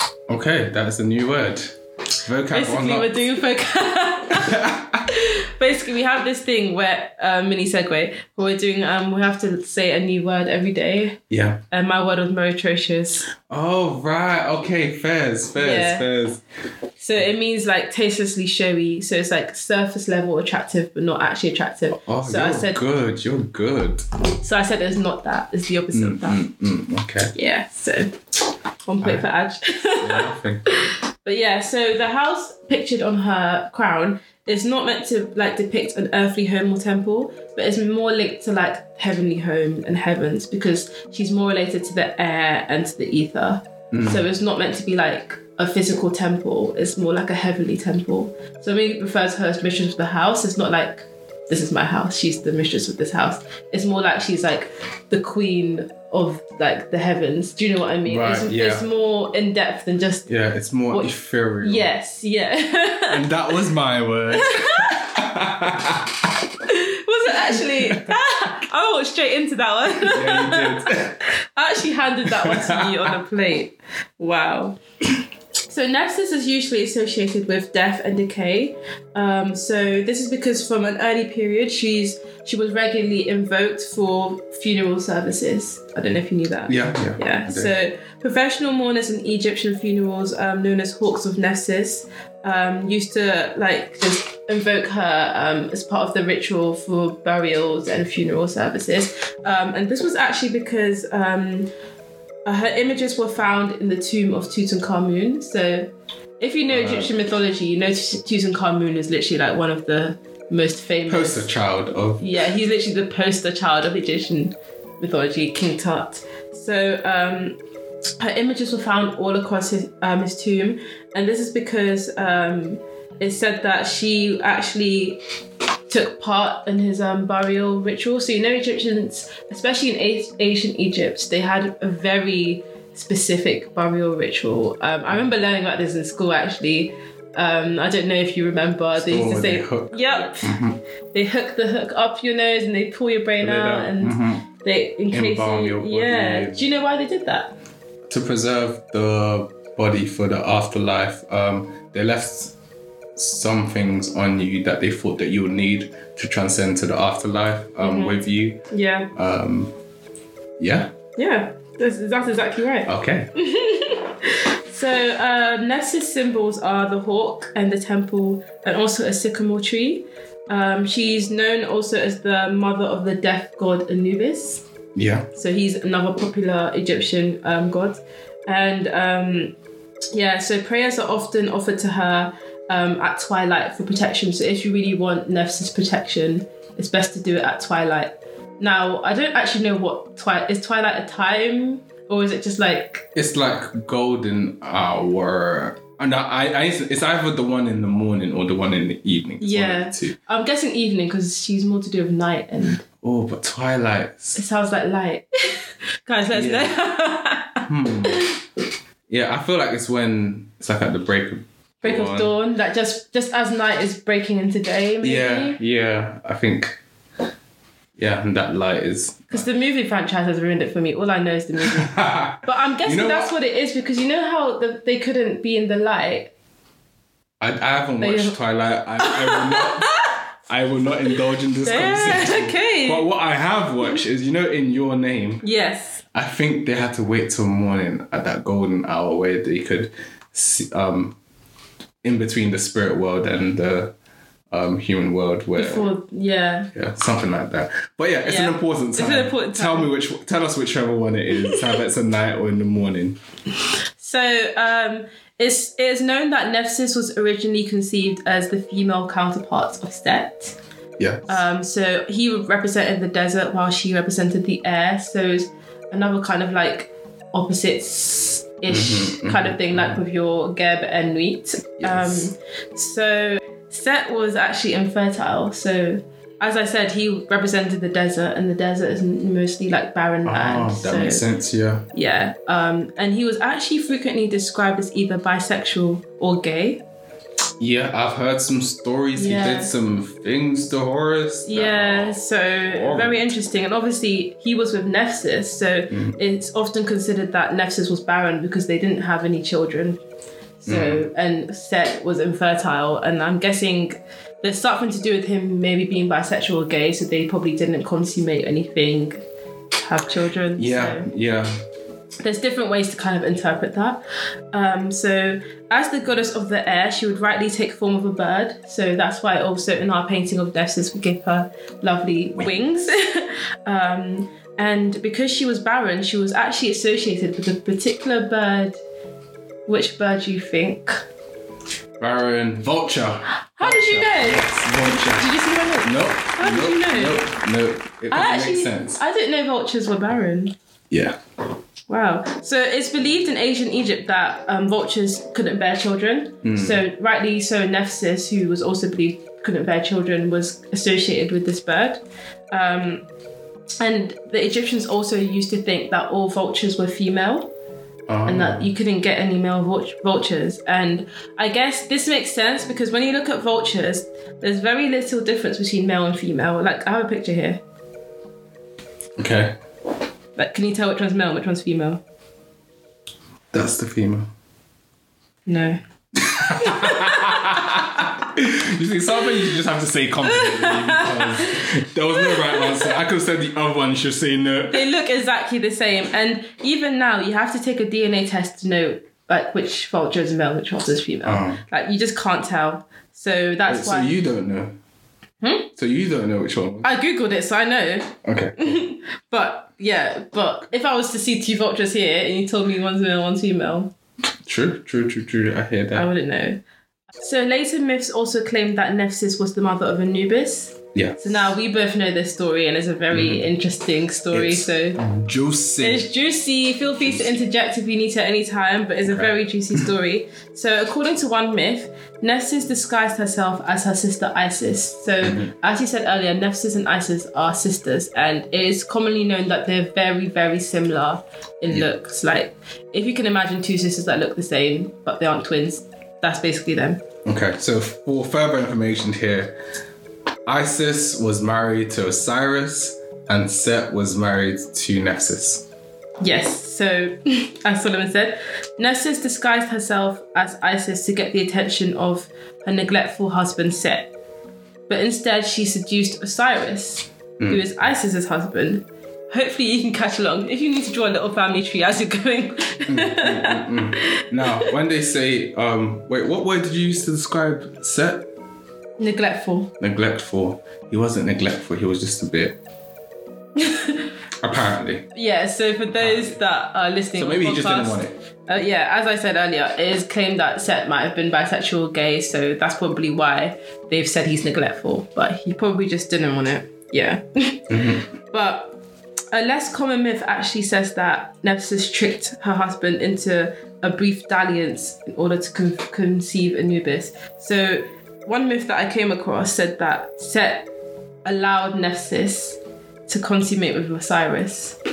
Okay, that's a new word. Vocab Basically, we're unlocked. doing Basically, we have this thing where uh, mini segue. Where we're doing, um, we have to say a new word every day. yeah. And my word was meretricious. Oh right. Okay. Fairs. Fairs. Yeah. Fairs. So it means like tastelessly showy. So it's like surface level attractive, but not actually attractive. Oh, so you're I said, good. You're good. so I said it's not that. It's the opposite of that. Mm, mm, okay. Yeah. So one Uh, point for Aj. Nothing. but yeah. So the house pictured on her crown is not meant to like depict an earthly home or temple, but it's more linked to like heavenly home and heavens because she's more related to the air and to the ether. Mm. So it's not meant to be like a physical temple. It's more like a heavenly temple. So when we refer to her as mistress of the house, it's not like this is my house. She's the mistress of this house. It's more like she's like the queen of like the heavens. Do you know what I mean? Right, it's, yeah. it's more in depth than just Yeah, it's more What- ethereal. yes, yeah. And that was my word. Was it actually? I walked straight into that one. yeah, you did. I actually handed that one to you on a plate. Wow. So nepsis is usually associated with death and decay. Um, so this is because from an early period, she's she was regularly invoked for funeral services. I don't know if you knew that. Yeah, yeah. Yeah. I So did. professional mourners in Egyptian funerals, um, known as hawks of nepsis, um, used to like just invoke her um, as part of the ritual for burials and funeral services. Um, and this was actually because um, uh, her images were found in the tomb of Tutankhamun. So if you know Right. Egyptian mythology, you know Tutankhamun is literally like one of the most famous. poster child of Yeah, he's literally the poster child of Egyptian mythology, King Tut. So um, her images were found all across his, um, his tomb, and this is because um, it's said that she actually took part in his um, burial ritual. So you know, Egyptians, especially in a- ancient Egypt, they had a very specific burial ritual. Um, I remember learning about this in school actually. Um, I don't know if you remember. the they one used to where they say, hook. "Yep, they hook the hook up your nose and they pull your brain Lay out, down. and they in case Mm-hmm. Embalm you- your body. yeah. Do you know why they did that? to preserve the body for the afterlife. Um, they left some things on you that they thought that you would need to transcend to the afterlife um, Mm-hmm. with you. Yeah, Um, yeah. Uh, yeah. That's, that's exactly right. Okay. So uh, Nessa's symbols are the hawk and the temple, and also a sycamore tree. Um, she's known also as the mother of the death god Anubis. Yeah. So he's another popular Egyptian um, god. And um, yeah, so prayers are often offered to her um, at twilight for protection. So if you really want Nephthys protection, it's best to do it at twilight. Now, I don't actually know what twilight is. Twilight a time, or is it just like It's like golden hour. And I, I, it's either the one in the morning or the one in the evening. It's one of Yeah. the two. I'm guessing evening because she's more to do with night and Oh, but twilight. it sounds like light. Guys, let us know. Hmm. Yeah, I feel like it's when it's like at the break of Break of dawn, like just just as night is breaking into day, maybe. Yeah, yeah. I think. Yeah, and that light is. Because the movie franchise has ruined it for me. All I know is the movie. I But I'm guessing know that's what? it is because you know how the, they couldn't be in the light. I haven't They- watched Twilight. I, I will not. I will not indulge in this conversation. okay. But what I have watched is, you know, in Your Name, yes. I think they had to wait till morning at that golden hour where they could, see, um, in between the spirit world and the um, human world, where For yeah. yeah, something like that. But yeah, it's Yeah. an important an time. important Tell time. me which, tell us whichever one it is. Whether it's a night or in the morning. So um, it's it is known that Nephthys was originally conceived as the female counterpart of Set. Yeah. Um, so he represented the desert while she represented the air. So it's another kind of like opposites ish kind of thing, like with your Geb and Nuit. Mm-hmm, Yes. Um, so Set was actually infertile. So as I said, he represented the desert, and the desert is mostly like barren land. Oh, that so makes sense. Yeah. yeah, um, and he was actually frequently described as either bisexual or gay. Yeah, I've heard some stories. He Yeah. did some things to Horus. that- Yeah, so very interesting. And obviously, he was with Nephthys, so it's often considered that Nephthys was barren because they didn't have any children. So, and Set was infertile, and I'm guessing there's something to do with him maybe being bisexual or gay, so they probably didn't consummate anything, have children. Yeah, so yeah. there's different ways to kind of interpret that. Um, so, as the goddess of the air, she would rightly take form of a bird. So that's why also in our painting of Nephthys, we give her lovely wings. um, and because she was barren, she was actually associated with a particular bird. Which bird do you think? Baron Vulture. How did you know? Did Vulture. you see my note? Nope. did nope, you know? Nope. Nope. It doesn't I actually, make sense. I didn't know vultures were barren. Yeah. Wow. So it's believed in ancient Egypt that um, vultures couldn't bear children. So rightly so, Nephthys, who was also believed couldn't bear children, was associated with this bird. Um, and the Egyptians also used to think that all vultures were female Um, and that you couldn't get any male vult- vultures. And I guess this makes sense because when you look at vultures, there's very little difference between male and female. Like I have a picture here. okay. Like, can you tell which one's male and which one's female? That's the female. No. You see, something you just have to say confidently because there was no right answer. I could have said the other one. You should say no. they look exactly the same. And even now, you have to take a DNA test to know like which vulture is male, which vulture is female. Oh. Like you just can't tell. So that's So why you don't know. Hmm? So you don't know which one. I googled it, so I know. Okay. But yeah, but if I was to see two vultures here and you told me one's male, one's female, true. True. True. True. I hear I that. wouldn't know. So later myths also claimed that Nephthys was the mother of Anubis. Yeah. So now we both know this story, and it's a very interesting story. Mm-hmm. so It's- Juicy. It's juicy. Feel free to interject if you need to at any time, but it's a very juicy story. So, according to one myth, Nephthys disguised herself as her sister Isis. So, as you said earlier, Nephthys and Isis are sisters, and it is commonly known that they're very, very similar in looks. Like, if you can imagine two sisters that look the same but they aren't twins, that's basically them. Okay, so for further information here, Isis was married to Osiris and Set was married to Nephthys. Yes, so as Solomon said, Nephthys disguised herself as Isis to get the attention of her neglectful husband Set. But instead, she seduced Osiris, who Hmm. is Isis's husband. Hopefully, you can catch along. If you need to draw a little family tree as you're going, Now, when they say, um, wait, what word did you use to describe Set? neglectful. Neglectful. He wasn't neglectful, he was just a bit. Apparently. Yeah, so for those that are listening, So maybe on he just didn't podcast, want it. Uh, yeah, as I said earlier, it is claimed that Set might have been bisexual or gay, so that's probably why they've said he's neglectful, but he probably just didn't want it. Yeah. but a less common myth actually says that Nephthys tricked her husband into a brief dalliance in order to con- conceive Anubis. So, one myth that I came across said that Set allowed Nephthys to consummate with Osiris.